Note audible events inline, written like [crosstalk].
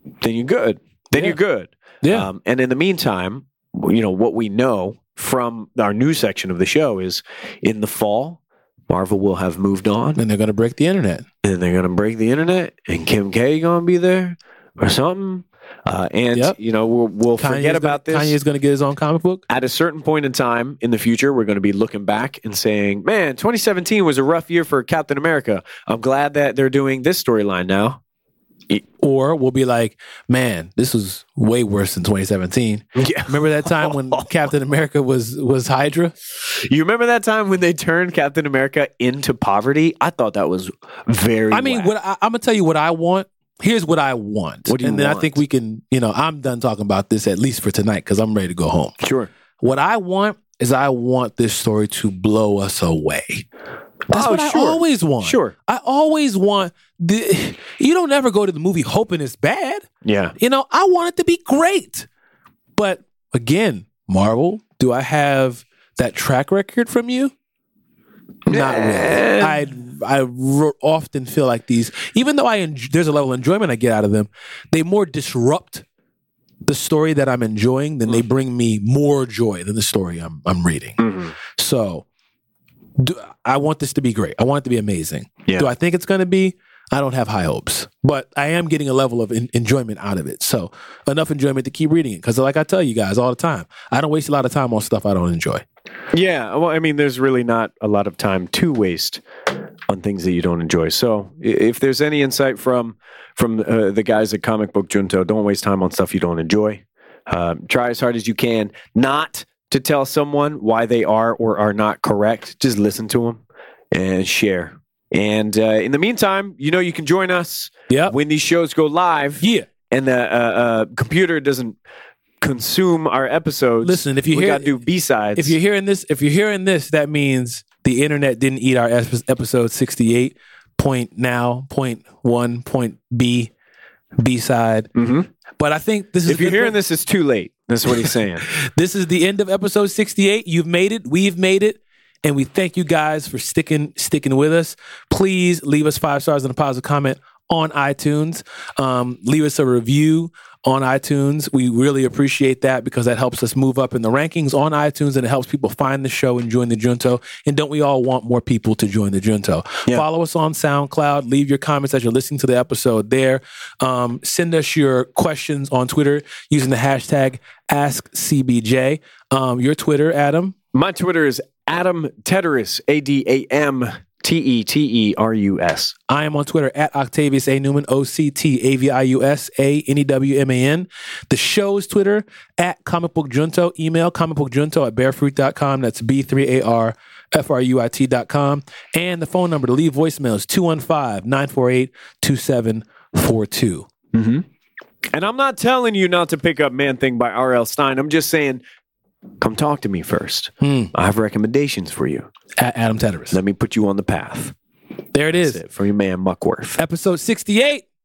then you're good then Yeah. you're good Yeah. um, and in the meantime, you know, what we know from our news section of the show is in the fall, Marvel will have moved on and they're going to break the internet. and they're going to break the internet and Kim K going to be there or something. Uh, and, Yep. you know, we'll, we'll Kanye's forget gonna- about this. Kanye's going to get his own comic book. At a certain point in time in the future, we're going to be looking back and saying, man, 2017 was a rough year for Captain America. I'm glad that they're doing this storyline now. Or we'll be like, man, this was way worse than 2017. Yeah. Remember that time when Captain America was was Hydra? [laughs] You remember that time when they turned Captain America into poverty? I thought that was very. I mean, whack. what I, I'm gonna tell you what I want. Here's what I want. What do you and then I want? think we can, you know, I'm done talking about this at least for tonight because I'm ready to go home. Sure. What I want is I want this story to blow us away. That's Oh, what sure. I always want. Sure. I always want the you don't ever go to the movie hoping it's bad. Yeah. You know, I want it to be great. But again, Marvel, do I have that track record from you? Not really. Yeah. I I ro- often feel like these, even though I enj- there's a level of enjoyment I get out of them, they more disrupt the story that I'm enjoying than they bring me more joy than the story I'm I'm reading. Mm-hmm. So, do, I want this to be great. I want it to be amazing. Yeah. Do I think it's going to be? I don't have high hopes, but I am getting a level of en- enjoyment out of it. So enough enjoyment to keep reading it. Because like I tell you guys all the time, I don't waste a lot of time on stuff I don't enjoy. Yeah. Well, I mean, there's really not a lot of time to waste on things that you don't enjoy. So, i- if there's any insight from from uh, the guys at Comic Book Junto, don't waste time on stuff you don't enjoy. Uh, try as hard as you can not to tell someone why they are or are not correct. Just listen to them and share. And uh, in the meantime, you know you can join us Yep. when these shows go live. Yeah. and the uh, uh, computer doesn't consume our episodes. Listen, if you we hear gotta do B sides. if you're hearing this, if you're hearing this, that means the internet didn't eat our ep- episode 68 point now point one point B B side. Mhm. But I think this is if you're hearing this, it's too late. That's what he's saying. This is the end of episode 68. You've made it. We've made it. And we thank you guys for sticking sticking with us. Please leave us five stars and a positive comment on iTunes. Um, leave us a review on iTunes. We really appreciate that because that helps us move up in the rankings on iTunes and it helps people find the show and join the Junto. And don't we all want more people to join the Junto? Follow us on SoundCloud. Leave your comments as you're listening to the episode there. Um, send us your questions on Twitter using the hashtag AskCBJ. Um, your Twitter, Adam. My Twitter is Adam Teterus, A D A M T E T E R U S. I am on Twitter at Octavius A. Newman, O C T A V I U S A N E W M A N. The show's Twitter at Comic Book Junto. Email comic book junto at barefruit.com. That's B 3 A R F R U I T.com. And the phone number to leave voicemail is 215 948 2742. And I'm not telling you not to pick up Man Thing by R.L. Stein. I'm just saying, come talk to me first. Hmm. I have recommendations for you. At Adam Teteris. Let me put you on the path. There it That's is. it for your man, Muckworth. Episode 68.